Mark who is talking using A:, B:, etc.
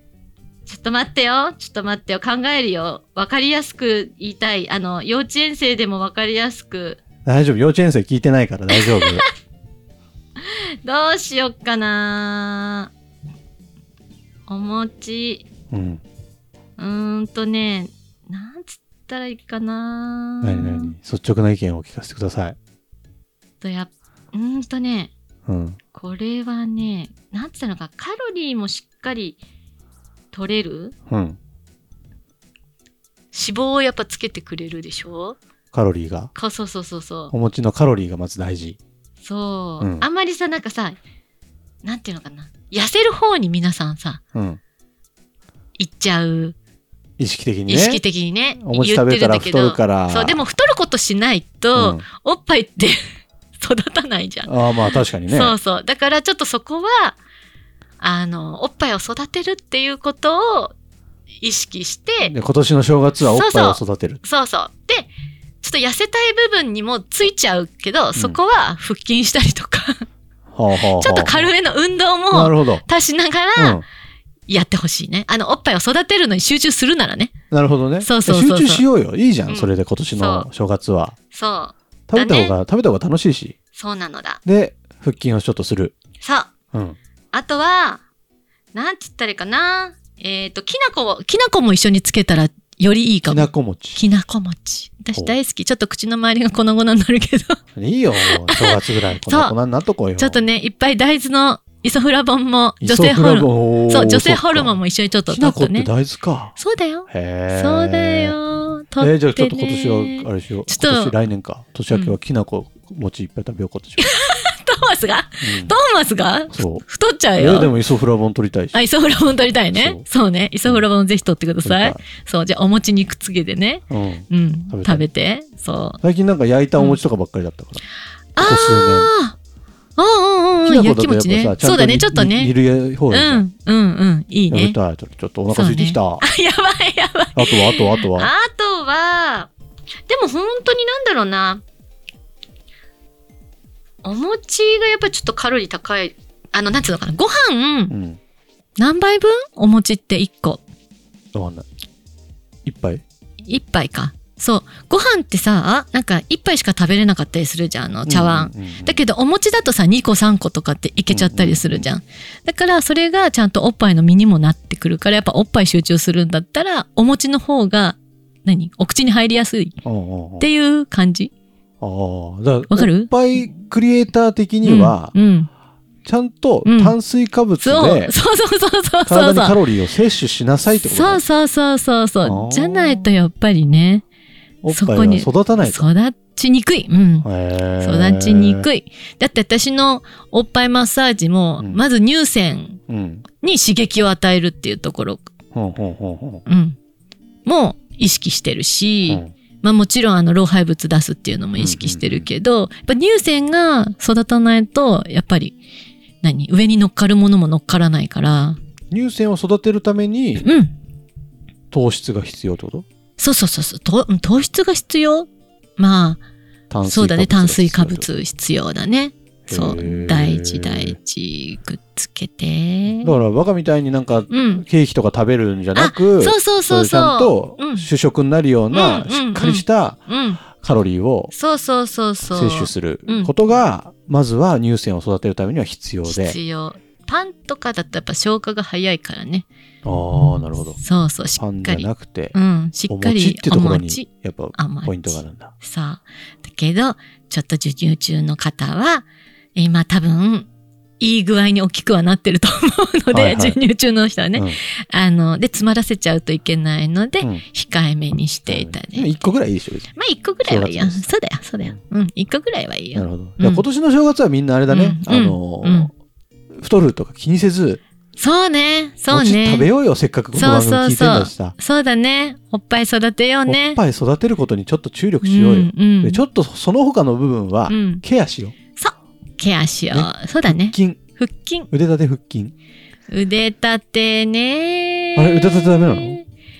A: ちょっと待ってよ。ちょっと待ってよ。考えるよ。わかりやすく言いたい。あの、幼稚園生でもわかりやすく。
B: 大丈夫、幼稚園生聞いてないから大 丈夫。
A: どうしよっかな。お餅。
B: うん。
A: うーんとね、なんつったらいいかな。
B: なになに率直な意見を聞かせてください。
A: とやっうーんとね、
B: うん。
A: これはね、なんつったのか、カロリーもしっかり取れる
B: うん。
A: 脂肪をやっぱつけてくれるでしょ
B: カロリーが。
A: かそうそうそうそう。
B: お餅のカロリーがまず大事。
A: そう、
B: うん
A: あんまりさ、なんかさ、なんていうのかな。痩せる方に皆さんさ、
B: うん。
A: 行っちゃう。
B: 意識的にね。
A: 意識的にね。
B: お餅食べたら太るから。
A: そう、でも太ることしないと、
B: うん
A: おっぱいって 育たないじゃん。
B: ああ、まあ確かにね。
A: そうそう。だからちょっとそこは、あの、おっぱいを育てるっていうことを意識して、
B: で今年の正月はおっぱいを育てる。
A: そうそう。で、ちょっと痩せたい部分にもついちゃうけど、そこは腹筋したりとか、
B: は あはあはあ
A: ちょっと軽めの運動
B: な
A: も
B: るほど。
A: 足しなが
B: う
A: ら
B: ん。
A: やってほしいね。あの、おっぱいを育てるのに集中するならね。
B: なるほどね。
A: そうそうそうそう
B: 集中しようよ。いいじゃ、
A: うんん
B: それで今年の正月は。
A: そう。
B: 食べた方
A: だ
B: が、食べた方が楽しいし。
A: そうなのだ。
B: で、腹筋をちょっとする。
A: そう。
B: うん。
A: あとは、なんつったらいいかな。えっ、と、きなこを、きなこも一緒につけたらよりいいか
B: き
A: も
B: な。こ餅。
A: きなこ餅。私大好き。ちょっと口の周りが粉々になるけど。
B: いいよ、正月ぐら い。こんな粉になっとこうよ。
A: ちょっと
B: ね、
A: ね、いっぱい大豆のイソフラボンも、女性ホルモン。
B: モ
A: そう、女性ホルモン
B: も
A: も一緒にちょっと
B: きなこ
A: 取っ
B: ってて
A: ね。
B: 大豆か。
A: そうだよ。
B: へえ。
A: そうだ。よ。
B: え
A: 取ってね。
B: じゃあちょっと今年は、あれしよう。
A: ちょっと
B: 今年来年か。年明けはきなこ餅いっぱい食べよう、今年は。
A: トーマスが
B: うん
A: トーマスが
B: そう。
A: 太っちゃう
B: いや、で
A: よ。
B: もイソフラボン取りたいし。
A: あ、イソフラボン取りたいね。そうね。イソフラボンぜひ取ってくだ
B: 取り
A: さ
B: た
A: い。そう、じゃあお餅にくっつけてね。
B: うん。
A: う
B: 食べた
A: ん。
B: い
A: 食べて。そう。
B: 最近なんか焼いたお餅とかばっかりだったから。ここ数年
A: ああうんうんうん。焼
B: きな粉
A: き
B: だ
A: 餅
B: とやっ
A: ね
B: ぱ。さ
A: そうだね。
B: ち
A: ち
B: ゃ
A: ょ
B: ん
A: っ
B: と
A: と
B: 煮
A: ね。
B: 煮る方
A: う
B: がいいじゃん。
A: んうんうん。いい
B: 食べ
A: ね。
B: たい。ちょっとお腹空いてきた。あ
A: やばいやばい。
B: とは、あとは、あとは。
A: あとは、でも本当になんだろうな。お餅がやっぱちょっとカロリー高い。あの、なんつうのかな。ご飯、
B: うん。
A: 何杯分お餅って1個。
B: わかんない。一杯
A: 1杯か。そう。ご飯ってさ、なんか1杯しか食べれなかったりするじゃん、あの、茶碗。
B: うんうんうん
A: だけど、お餅だとさ、2個3個とかっていけちゃったりするじゃん。だから、それがちゃんとおっぱいの身にもなってくるから、やっぱおっぱい集中するんだったら、お餅の方が、何お口に入りやすいっ
B: うんうんうん
A: ていう感じ。
B: ああ、だ
A: わかる
B: いっぱいクリエイター的には
A: う、んうん
B: ちゃんと
A: うん
B: 炭水化物
A: そう
B: で
A: そうそうそうそうそ
B: 体
A: う
B: に
A: そ
B: カ
A: う
B: ロリーを摂取しなさいってこと
A: そうそうそうそう
B: あ
A: そ
B: ー
A: うじゃないとやっぱりね
B: おっ
A: そ
B: ぱ
A: こ
B: いは
A: に
B: 育たないと。
A: 育ちにくい。うん。
B: 相
A: 育ちにく
B: い。
A: い。だって私のおっぱいマッサージも、
B: うん
A: まず乳腺
B: うん。
A: に刺激を与えるっていうところ、
B: ほうほうほうほ
A: うん、も意識して
B: う。
A: る
B: う
A: し、
B: ん
A: まあもちろんあの老廃物出すっていうのも意識してるけど、やっぱ乳腺が育たないと、やっぱり、何上に乗っかるものも乗っからないから、
B: 乳腺を育てるために
A: うん。
B: 糖質が必要ってこと
A: そうそうそうそうとうん、糖質が必要ま
B: 炭
A: あ、
B: 水化物
A: そうだね、炭水化
B: が
A: 物必要だね。そ
B: へ
A: う
B: ー、
A: 大事大事、くっつけて
B: 必要。だから我がみたいになんか
A: うん。
B: ケーキとか食べるんじゃな
A: あ
B: く、
A: そうそうそう
B: ちゃん
A: そ
B: と
A: う。うん、
B: 主食になるような
A: うん
B: しっかりした
A: うん。
B: カロリーを
A: そうそうそうそう。
B: 摂取する
A: うん
B: ことが、まずは乳腺を育てるためには必要で。
A: 必要。パンとかだとやっぱ消化が早いからね。
B: ああ、なるほど。
A: そうそう、し
B: パン
A: っ
B: じ
A: か
B: ゃ
A: り。
B: なくて、
A: うん、し
B: お
A: っか
B: 餅っ
A: り
B: てところ
A: お餅
B: にやっぱ
A: あまち
B: ポイントがあるんだ。
A: さあ。だけど、ちょっと授乳中の方は、今多分、いい具合に大きくはなってると思うので、
B: はいはい
A: 授乳中の人はね、
B: うん
A: あの、で、詰まらせちゃうといけないので、
B: うん
A: 控えめにしていた
B: でも
A: ね。
B: 一個ぐらいいいでしょ、別に
A: まあ、一個ぐらいはいいよ。
B: 正月です
A: そうだよ、そうだよ。うん、一個ぐらいはいい
B: な
A: よ。
B: るほど。だから今年の正月はみんなあれだね、
A: うん
B: あのー
A: うん
B: 太るとか気にせず、
A: そうね、そう
B: 餅食べ
A: ね。
B: ようよ、せっかくこの番組聞いてんだしさ。
A: そうだね。おっぱい育てようね。
B: おっぱい育てることにちょっと注力しようよ。
A: うんうん、
B: でちょっとその他の部分は
A: うん
B: ケアしよう。
A: ケアしよう。そうだね。
B: 筋、
A: 腹筋。
B: 腕立て腹筋。
A: 腕立てね
B: あれ腕立てダメなの